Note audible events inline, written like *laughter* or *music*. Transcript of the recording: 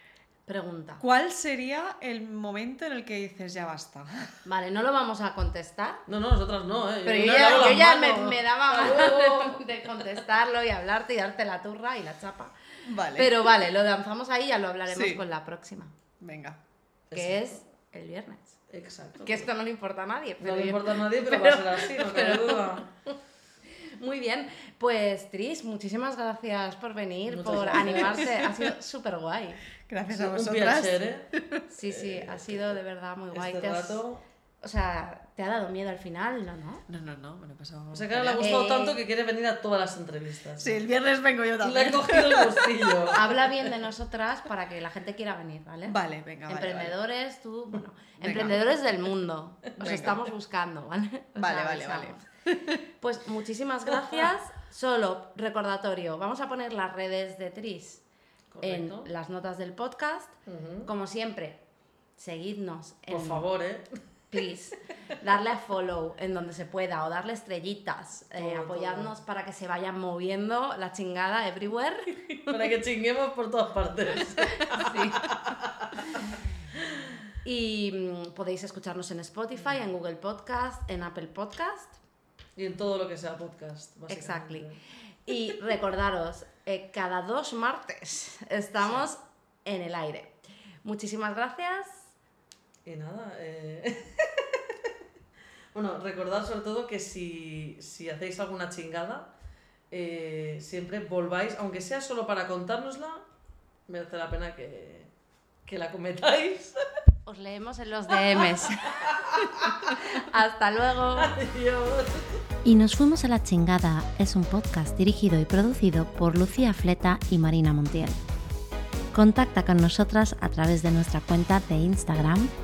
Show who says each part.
Speaker 1: Pregunta.
Speaker 2: ¿Cuál sería el momento en el que dices ya basta? *laughs*
Speaker 1: Vale, no lo vamos a contestar.
Speaker 3: No, no, nosotras no, eh.
Speaker 1: Pero
Speaker 3: no
Speaker 1: yo
Speaker 3: le
Speaker 1: ya,
Speaker 3: hago
Speaker 1: yo
Speaker 3: las
Speaker 1: ya me,
Speaker 3: manos.
Speaker 1: me daba
Speaker 3: *laughs* Hasta
Speaker 1: mal
Speaker 3: luego.
Speaker 1: de contestarlo y hablarte y darte la turra y la chapa.
Speaker 2: Vale.
Speaker 1: Pero vale, lo lanzamos ahí y ya lo hablaremos
Speaker 2: Sí.
Speaker 1: con la próxima,
Speaker 2: Venga.
Speaker 1: que
Speaker 3: Exacto.
Speaker 1: es el viernes.
Speaker 3: Exacto.
Speaker 1: Que esto no le importa a nadie.
Speaker 3: No
Speaker 1: pero
Speaker 3: le
Speaker 1: yo-
Speaker 3: importa a nadie, pero, va a ser así, no cabe duda.
Speaker 1: Muy bien, pues Tris, muchísimas gracias por venir,
Speaker 3: Muchas
Speaker 1: por
Speaker 3: gracias.
Speaker 1: animarse. Ha sido súper guay.
Speaker 2: Gracias a
Speaker 3: Un
Speaker 2: vosotras.
Speaker 3: placer, ¿eh?
Speaker 1: Sí, sí, ha sido de verdad *laughs* muy guay.
Speaker 3: Este
Speaker 1: Te has-
Speaker 3: rato.
Speaker 1: O sea, te ha dado miedo al final, ¿no? no?
Speaker 2: No, no, no, me lo he pasado.
Speaker 3: O sea, que ahora le ha
Speaker 1: Eh.
Speaker 3: gustado tanto que quiere venir a todas las entrevistas.
Speaker 2: Sí, el viernes vengo yo
Speaker 3: Le ha
Speaker 2: también.
Speaker 3: cogido el gustillo.
Speaker 1: Habla bien de nosotras para que la gente quiera venir, ¿vale?
Speaker 2: Vale, venga, vale. vale.
Speaker 1: emprendedores, tú, bueno,
Speaker 2: Venga.
Speaker 1: emprendedores del mundo. Os
Speaker 2: Venga.
Speaker 1: estamos buscando, ¿vale? *laughs* Os
Speaker 2: Vale, vale,
Speaker 1: avisamos. Pues muchísimas gracias. Solo recordatorio, vamos a poner las redes de Tris
Speaker 3: Correcto.
Speaker 1: *laughs* en las notas del podcast.
Speaker 3: Ujú.
Speaker 1: Como siempre, seguidnos en
Speaker 3: Por favor,
Speaker 1: *laughs*
Speaker 3: ¿eh?
Speaker 1: please, darle a follow en donde se pueda o darle estrellitas, eh,
Speaker 3: Todo,
Speaker 1: apoyarnos para que se vayan moviendo la chingada everywhere.
Speaker 3: *laughs* Para que chinguemos por todas partes.
Speaker 1: Y mm, podéis escucharnos en Spotify, en Google Podcast, en Apple Podcast.
Speaker 3: Y en todo lo que sea podcast. básicamente.
Speaker 1: Exactly. Y recordaros, eh, cada dos martes estamos en el aire. Muchísimas gracias.
Speaker 3: Y nada, eh... *laughs* bueno, recordad sobre todo que si, si hacéis alguna chingada, eh, siempre volváis, aunque sea solo para contárnosla, merece la pena que, que la cometáis. *laughs*
Speaker 1: Os leemos en los DMs. *laughs* Hasta luego.
Speaker 3: Adiós.
Speaker 4: Y nos fuimos a la chingada es un podcast dirigido y producido por Lucía Fleta y Marina Montiel. Contacta con nosotras a través de nuestra cuenta de Instagram